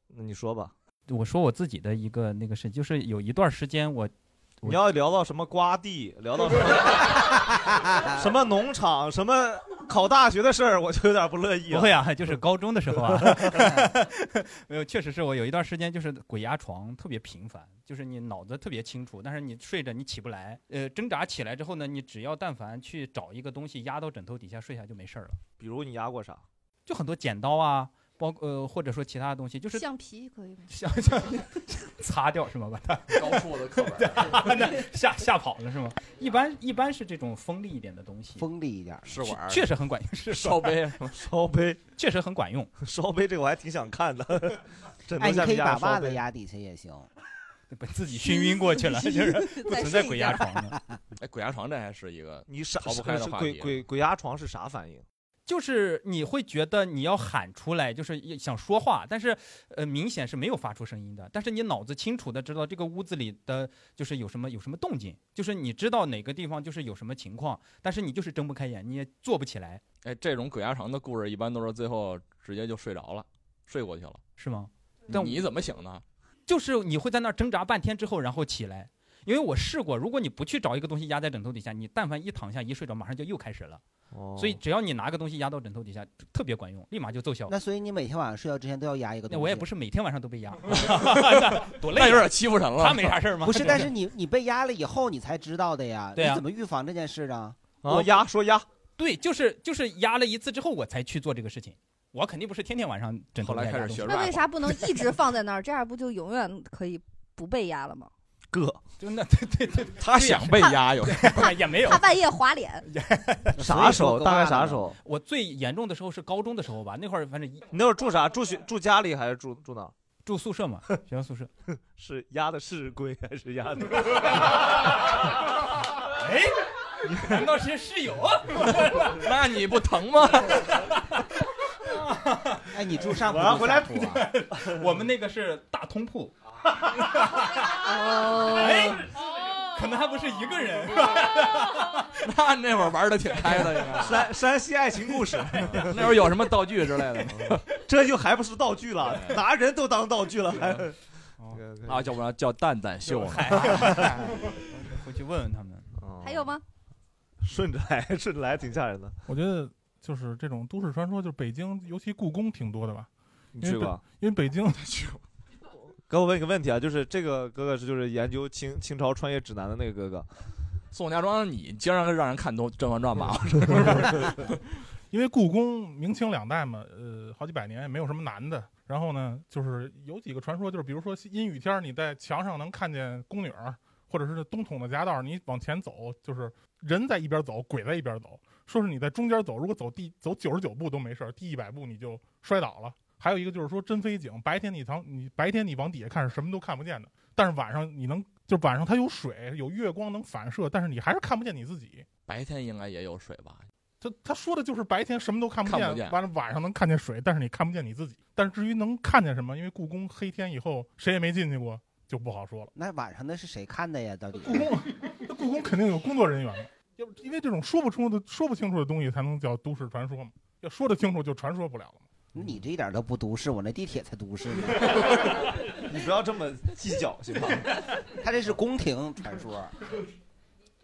那你说吧。我说我自己的一个那个事，就是有一段时间我我你要聊到什么瓜地， 聊到什么什么农场，什么考大学的事儿，我就有点不乐意不了。会啊，就是高中的时候 啊，没有，确实是我有一段时间就是鬼压床，特别频繁，就是你脑子特别清楚，但是你睡着你起不来，呃，挣扎起来之后呢，你只要但凡去找一个东西压到枕头底下睡下就没事儿了，比如你压过啥？就很多剪刀啊，包括呃或者说其他的东西， 就是橡皮可以吗？想想擦掉是吗？把它高处的课本儿吓吓跑了是吗？一般一般是这种锋利一点的东西，锋利一点儿，试管儿确确实很管用，是烧杯什么烧杯，确实很管 用。烧杯这个我还挺想 看的。枕哎，头你下可面以把压袜烧子杯，压底下也行。把自己熏晕过去了，就是不存在鬼压床了。 哎，鬼压床这还是一个你啥？逃不开的是话啊鬼题鬼鬼压床是啥反应？就是你会觉得你要喊出来，就是想说话，但是呃明显是没有发出声音的。但是你脑子清楚的知道这个屋子里的就是有什么有什么动静，就是你知道哪个地方就是有什么情况，但是你就是睁不开眼，你也坐不起来，哎，这种鬼压床的故事一般都是最后直接就睡着了，睡过去了。是吗？但但你怎么醒的？就是你会在那儿挣扎半天之后，然后起来。因为我试过，如果你不去找一个东西压在枕头底下，你但凡一躺下一睡着，马上就又开始了。哦所以只要你拿个东西压到枕头底下，特别管用，立马就奏效。那所以你每天晚上睡觉之前都要压一个东那西。我也不是每天晚上都被 压，多累那有啊！点欺负人了。他没啥事儿吗？不是，但是你你被压了以后你才知道的呀。对啊你怎么预防这件事呢？啊，压说压，对，就是就是压了一次之后，我才去做这个事情。我肯定不是天天晚上枕头后来在开压始东西学那 rap，为啥不能一直放在那儿？这样不就永远可以不被压 了吗？哥，就那对对对他想被压有时候。对，也没有怕。半夜滑脸，啥时 所以候？说大概够大啥的时候？我最严重的时候是高中的时候吧，那会儿反正一你那会儿住啥？住学住家里还是住住哪儿？住宿 舍嘛，学校宿舍。是压的是龟还是压的？ 哎，难道是室友？啊 那你不疼吗？ 哎，你住上铺我要住回下来铺啊？我们那个是大通铺，哦，哎，可能还不是一个人。哦 那那会儿玩的挺开的，应 该。山山西爱情故事， 那会儿有什么道具之类的吗？ 这就还不是道 具了，拿人都当道具了，还哦啊，要不然叫蛋蛋 秀。嗨， 回去问问他们。哦还有？吗？顺着来， 顺着来，挺吓人的。我觉得就是这种都市传说，就是北京，尤其故宫挺多的吧。你去过？因为北京 去过哥，我问你个问题啊，就是这个哥哥是就是研究清清朝穿越指南的那个哥哥，宋家庄你经常让人看《东甄嬛传》吧？嗯 因为故宫明清两代嘛，呃，好几百年也没有什么难的。然后呢，就是有几个传说，就是比如说阴雨天儿你在墙上能看见宫女儿，或者是东筒的夹道儿，你往前走，就是人在一边走，鬼在一边走。说是你在中间走，如果走第走九十九步都没事儿，第一百步你就摔倒了。还有一个就是说真飞井，白天你藏你白天你往底下看是什么都看不见的，但是晚上你能就晚上它有水有月光能反射，但是你还是看不见你自己。 白天应该也有水吧？他他说的就是白天什么都看不见，看不见完了晚上能看见水，但是你看不见你自己。但是至于能看见什么，因为故宫黑天以后谁也没进去过，就不好说了。那晚上那是谁看的呀？ 到底故哦宫，那故宫肯定有工作人员嘛，要不因为这种说不出的、说不清楚的东西才能叫都市传说嘛。要说得清楚，就传说不了了嘛。你这一点都不都市，我那地铁才都市呢。 你不要这么 计较，行吗？ 他这是宫廷传说。